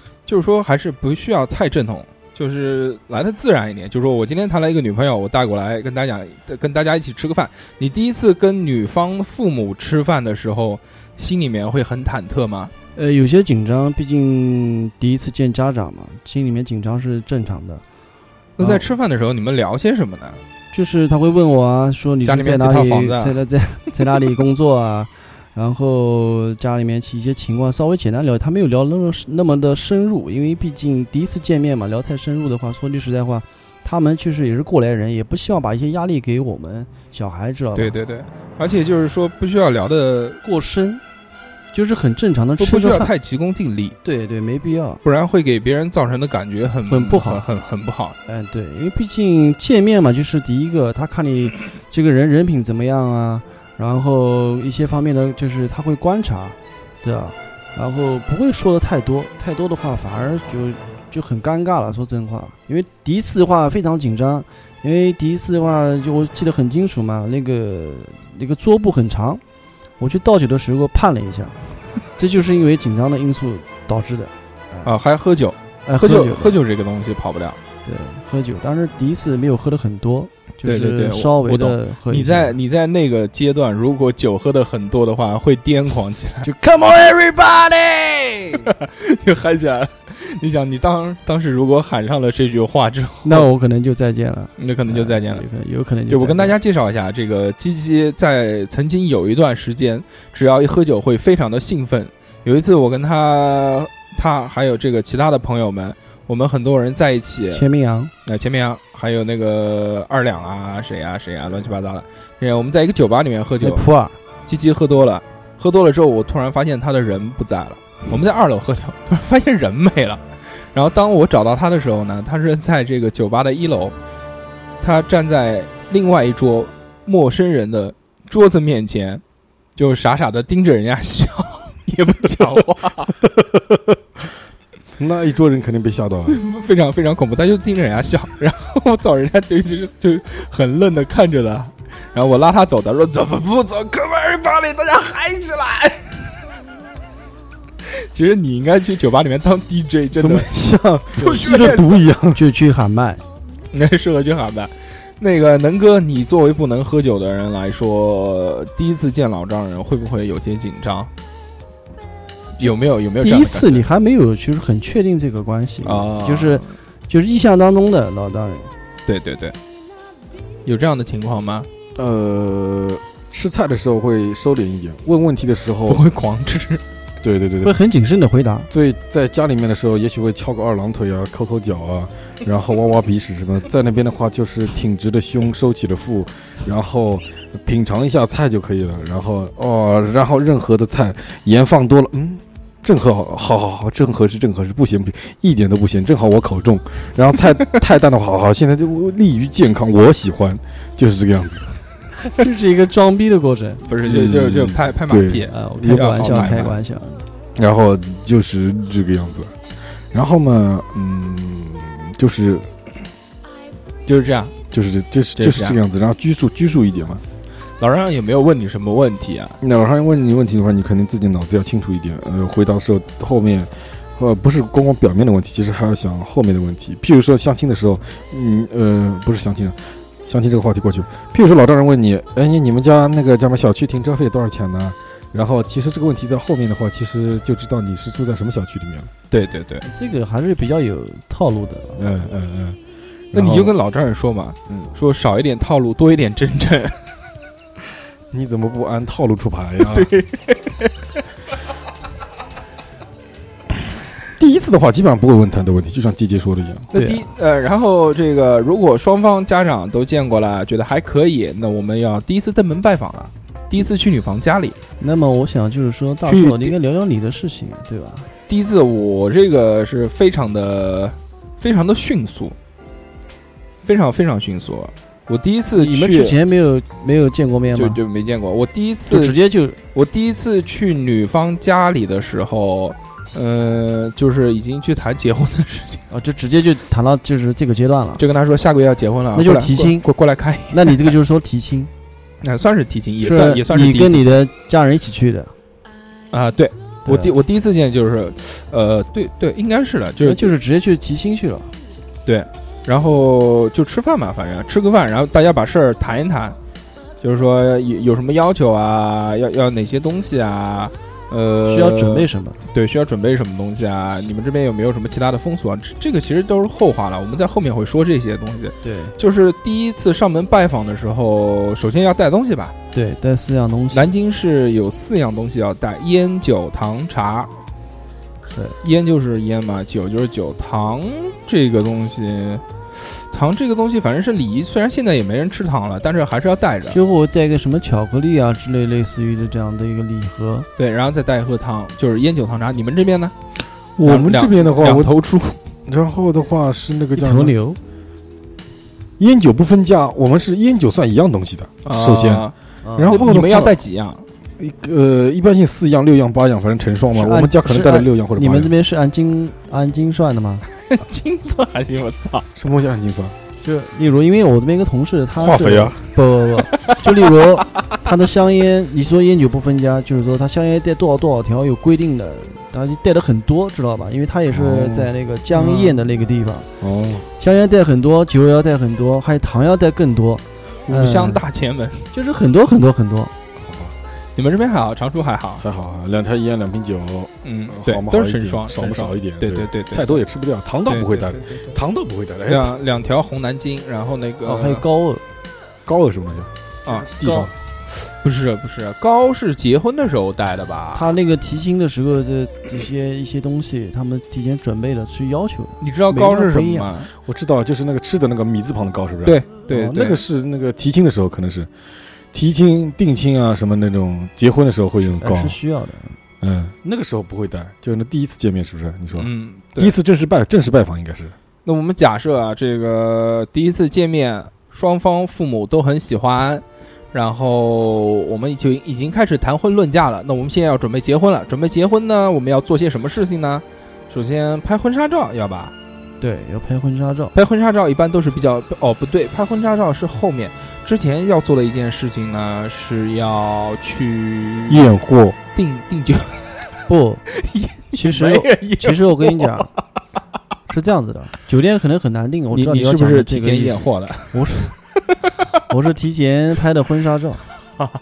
就是说还是不需要太正统，就是来的自然一点。就是说我今天谈了一个女朋友，我带过来跟大家跟大家一起吃个饭。你第一次跟女方父母吃饭的时候，心里面会很忐忑吗？呃，有些紧张，毕竟第一次见家长嘛，心里面紧张是正常的。那哦在吃饭的时候，你们聊些什么呢？就是他会问我啊，说你家里是在面哪几套里，房子啊在在在在哪里工作啊？ 然后家里面一些情况稍微简单聊，他没有聊那么那么的深入，因为毕竟第一次见面嘛，聊太深入的话，说句实在话，他们确实也是过来人，也不希望把一些压力给我们小孩，知道吧？对对对，而且就是说不需要聊的，过深，就是很正常的不吃不需个要饭，太急功近利，对对，没必要。不然会给别人造成的感觉很很不好很很很不好。嗯，对，因为毕竟见面嘛，就是第一个，他看你这个人人品怎么样啊，然后一些方面的就是他会观察，对吧？然后不会说的太多，太多的话反而就就很尴尬了。说真话，因为第一次的话非常紧张，因为第一次的话就我记得很清楚嘛，那个那个桌布很长，我去倒酒的时候判了一下，这就是因为紧张的因素导致的。啊，还喝酒，哎，喝酒酒，喝酒这个东西跑不了。对，喝酒，当时第一次没有喝的很多，就对对对我是稍微我懂的喝一你下在你在那个阶段，如果酒喝的很多的话，会癫狂起 来，就 Come on everybody， 就嗨起来了。你想，你当当时如果喊上了这句话之后，那我可能就再见了，那可能就再见了有。可能有可能就我再跟大见家介绍一下，这个鸡鸡在曾经有一段时间，只要一喝酒会非常的兴奋。有一次，我跟他、他还有这个其他的朋友们，我们很多人在一起，签名羊，那前面啊还有那个二两啊，谁啊谁啊，乱七八糟的。那我们在一个酒吧里面喝那酒，普洱，鸡鸡喝多了，喝多了之后，我突然发现他的人不在了。我们在二楼喝酒， 突然发现人没了。然后当我找到他的时候呢，他是在这个酒吧的一楼，他站在另外一桌陌生人的桌子面前，就傻傻的盯着人家笑， 也不讲话，那一桌人肯定被吓到 了。非常非常恐怖。他就盯着人家笑， 然后我找人家就就是就很愣的看着他，然后我拉他走的，说怎么不走？哥们儿，把你大家嗨起来！ 其实你应该去酒吧里面当 DJ，真怎么的像不需吸要了毒一样？就去喊麦，应该适合去喊麦。那个能哥，你作为不能喝酒的人来说，第一次见老丈人会不会有些紧张？有没有有没有第这样一的次你还没有就是很确定这个关系感觉啊？就是就是意象当中的老丈人，对对对，有这样的情况吗？呃，吃菜的时候会收敛一点，问问题的时不候，会狂吃，对对对会对，很谨慎的 回答，最在家里面的时候，也许会翘个二郎腿啊，抠抠脚啊，然后挖挖鼻屎什么的。在那边的话，就是挺直的胸，收起了腹，然后品尝一下菜就可以了。然后哦，然后任何的菜盐放多了，嗯。正好，好好好，正合适，正合适，不咸不咸，一点都不咸，正好我口重。然后菜太淡的话，好好，现在就利于健康，我喜欢，就是这个样子。这是一个装逼的过程不是嗯就就就拍拍马对屁。啊！我开个玩笑要，喊麦开个玩笑，然后就是这个样子。然后嘛，嗯，就是就是这样。就是这就是这就是样这个样子。然后拘束拘束一点嘛。老丈人也没有问你什么问题啊，那老师问你问题的话，你肯定自己脑子要清楚一点。呃，回答的时候后面。呃，不是光光表面的问题，其实还要想后面的问题。譬如说相亲的时候，嗯呃，不是相亲啊，相亲这个话题过去了。譬如说老丈人问你，哎，你你们家那个叫什么小区停车费多少钱呢？然后其实这个问题在后面的话，其实就知道你是住在什么小区里面了。对对对，这个还是比较有套路的。嗯嗯嗯。那然你后就跟老丈人说嘛，嗯说少一点套路，多一点真诚。你怎么不按套路出牌啊呀？对， 第一次的话基本上不会问太多问题，就像姐姐说的一样，那对啊第 一呃，然后这个如果双方家长都见过了，觉得还可以，那我们要第一次登门拜访了，第一次去女方家里，那么我想就是说，大去叔，我应该聊聊你的事情，对吧？第一次我这个是非常的非常的迅速，非常非常迅速。我第一次去你们之前没有没有见过面就吗？就没见过，我第一就直次接就我第一次去女方家里的时候，呃，就是已经去谈结婚的事情，啊，就直接就谈到就是这个阶段了。就跟他说下个月要结婚了，那就过是来提亲过过过来看一那你这个就是说提亲，那、算是提 亲，也是啊算也算是你第一次跟你见的家人一起去的，啊，对我第对吧我第一次见就是，呃，对对，应该是的，就那是就是直接去提亲去了。然后就吃饭嘛，反正吃个饭，然后大家把事儿谈一谈，就是说有有什么要求啊，要要哪些东西啊，呃，需要准备什么？对，需要准备什么东西啊？你们这边有没有什么其他的风俗啊？这这个其实都是后话了，我们在后面会说这些东西。对就是第一次上门拜访的时候，首先要带东西吧。对，带四样东西。南京是有四样东西要带：烟、酒、糖、茶。对，烟就是烟嘛，酒就是酒，糖这个东西，糖这个东西反正是礼仪，虽然现在也没人吃糖了，但是还是要带着。最后我带个什么巧克力啊之类，类似于的这样的一个礼盒。对，然后再带一盒糖，就是烟、酒、糖、茶。你们这边呢？我们这边的话，两我头猪， 然后的话是那个一叫头牛，烟酒不分家，我们是烟酒算一样东西的。首先，啊啊然后的你们要话带几样？一个呃，一般性四样、六样、八样，反正成双嘛。啊是我按们家可能是带了按六样或者八你样。们这边是按斤按斤算 的吗？金算还行，我操！什么东西按斤算？就例如，因为我这边一个同事，他是化肥啊！不不不， 就例如他的香烟，你说烟酒不分家，就是说他香烟带多少多少条有规定的，他就带的很多，知道吧？因为他也哦是在那个江堰的那个地方，嗯哦，香烟带很多，酒要带很多，还有糖要带更多，五香嗯大前门，就是很多很多很多。好吧你们这边还好，常熟还好。还好啊，两条烟，两瓶酒，嗯，好对嘛，都好是呃一成点双，少成嘛双少一点对对对对，太多也吃不掉，糖倒对不会对带的对，对对啊糖倒不会带的。哎，两两条红南京，然后那个哦，还有高二，高的什么东西？啊，地方不是不是高是结婚的时候带的吧？他那个提亲的时候的这些一些东西，他们提前准备的是要求的。你知道高是什么每个吗？我知道，就是那个吃的那个米字旁的高，是不是？对对哦，对那个是那个提亲的时候可能是，提亲、定亲啊什么那种，结婚的时候会用呃高。哎是需要的，嗯，那个时候不会带，就是那第一次见面是不是？你说、嗯，第一对。次正式拜正式拜访应该是那我们假设啊，这个第一次见面，双方父母都很喜欢。然后我们就已经开始谈婚论嫁了。那我们现在要准备结婚了，准备结婚呢，我们要做些什么事情呢？首先拍婚纱照，要吧？对，要拍婚纱照。拍婚纱照一般都是比较哦，不对，拍婚纱照是后面之前要做的一件事情呢，是要去验货，订订酒， 不，其实没人验其实我跟 你讲，是这样子的，酒店可能很难订。我你知道你要是不讲是的这提个前意验思。哎货了？我是我是提前拍的婚 纱照，